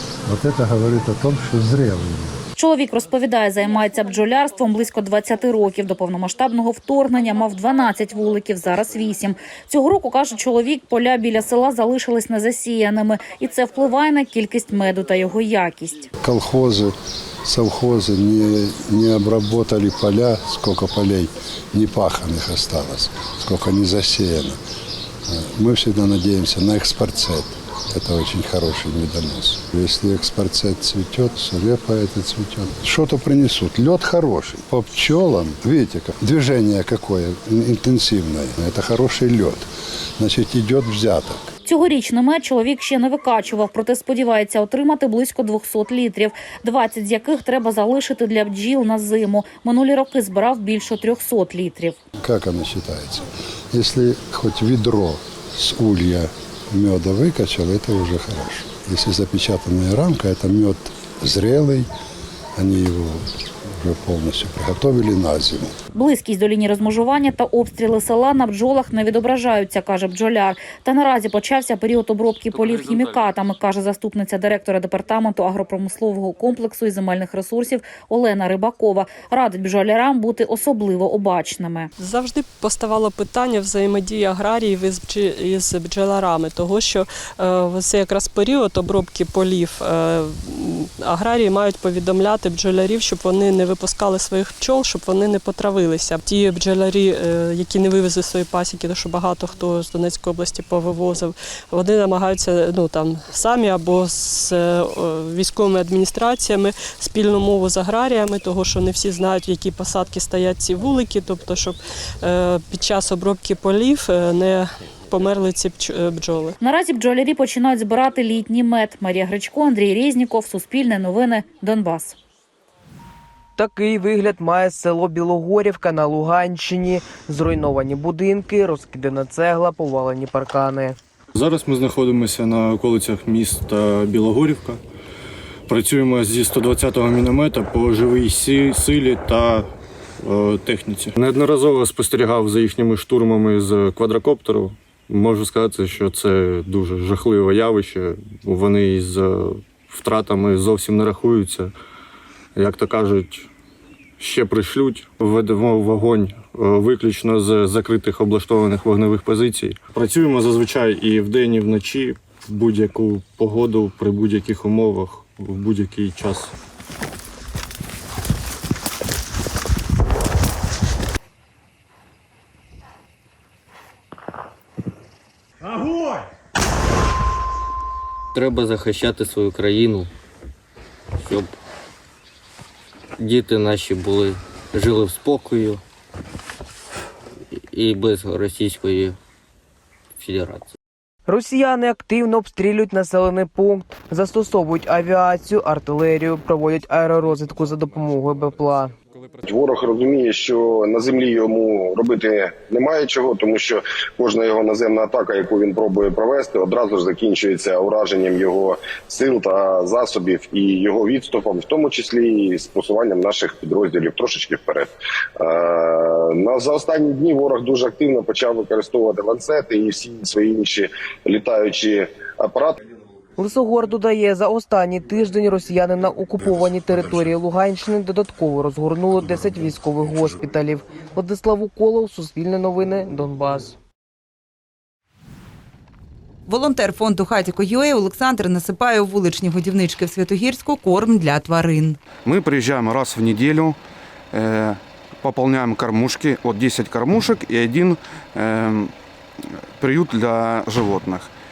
Вот это говорит о том, что зрелый мед. Чоловік розповідає, займається бджолярством близько 20 років. До повномасштабного вторгнення мав 12 вуликів, зараз 8. Цього року каже чоловік, поля біля села залишились незасіяними, і це впливає на кількість меду та його якість. Колхози, совхози не не обработали поля, скільки полей не паханих осталось, скільки не засіяно. Э, Ми завжди сподіваємося на експорт. Это очень хороший медонос. Если экспорцет цветет, сурепа это цветет. Что-то принесут. Лед хороший. По пчелам, видите, как, движение какое интенсивное. Это хороший лед. Значит, идет взяток. Цьогоріч намет чоловік ще не викачував, проте сподівається отримати близько 200 літрів, 20 з яких треба залишити для бджіл на зиму. Минулі роки збирав більше 300 літрів. Як воно вважається? Якщо хоч відро з улья меда выкачал, это уже хорошо. Если запечатанная рамка, это мед зрелый, они его уже полностью приготовили на зиму. Близькість до лінії розмежування та обстріли села на бджолах не відображаються, каже бджоляр. Та наразі почався період обробки полів хімікатами, каже заступниця директора департаменту агропромислового комплексу і земельних ресурсів Олена Рибакова. Радить бджолярам бути особливо обачними. Завжди поставало питання взаємодії аграріїв із, бджолярами, того що е, це якраз період обробки полів. Е, аграрії мають повідомляти бджолярів, щоб вони не випускали своїх пчол, щоб вони не потравилися. Ті бджолярі, е, які не вивезли свої пасіки, тому що багато хто з Донецької області повивозив, вони намагаються ну там самі або з е, військовими адміністраціями спільну мову з аграріями, того що не всі знають, які посадки стоять ці вулики, тобто, щоб е, під час обробки полів не померли ці бджоли. Наразі бджолярі починають збирати літній мед. Марія Гречко, Андрій Резніков, Суспільне новини, Донбас. Такий вигляд має село Білогорівка на Луганщині. Зруйновані будинки, розкидана цегла, повалені паркани. Зараз ми знаходимося на околицях міста Білогорівка. Працюємо зі 120-го міномета по живій силі та е, техніці. Неодноразово спостерігав за їхніми штурмами з квадрокоптеру. Можу сказати, що це дуже жахливе явище. Вони з втратами зовсім не рахуються. Як то кажуть, ще пришлють, ведемо вогонь е, виключно з закритих облаштованих вогневих позицій. Працюємо зазвичай і вдень, і вночі, в будь-яку погоду, при будь-яких умовах, в будь-який час. Треба захищати свою країну, щоб діти наші були, жили в спокою і без Російської Федерації. Росіяни активно обстрілюють населений пункт, застосовують авіацію, артилерію, проводять аеророзвідку за допомогою БПЛА. Ворог розуміє, що на землі йому робити немає чого, тому що кожна його наземна атака, яку він пробує провести, одразу ж закінчується ураженням його сил та засобів і його відступом, в тому числі і з просуванням наших підрозділів трошечки вперед. Е, на за останні дні ворог дуже активно почав використовувати ланцети і всі свої інші літаючі апарати. Лисогор додає, за останній тиждень росіяни на окупованій території Луганщини додатково розгорнули 10 військових госпіталів. Владислав Уколов, Суспільне новини, Донбас. Волонтер фонду Хатіко ЮЕ Олександр насипає у вуличні годівнички в Святогірську корм для тварин. Ми приїжджаємо раз в неділю, е, поповняємо кормушки, от 10 кормушек і один е, приют для животних.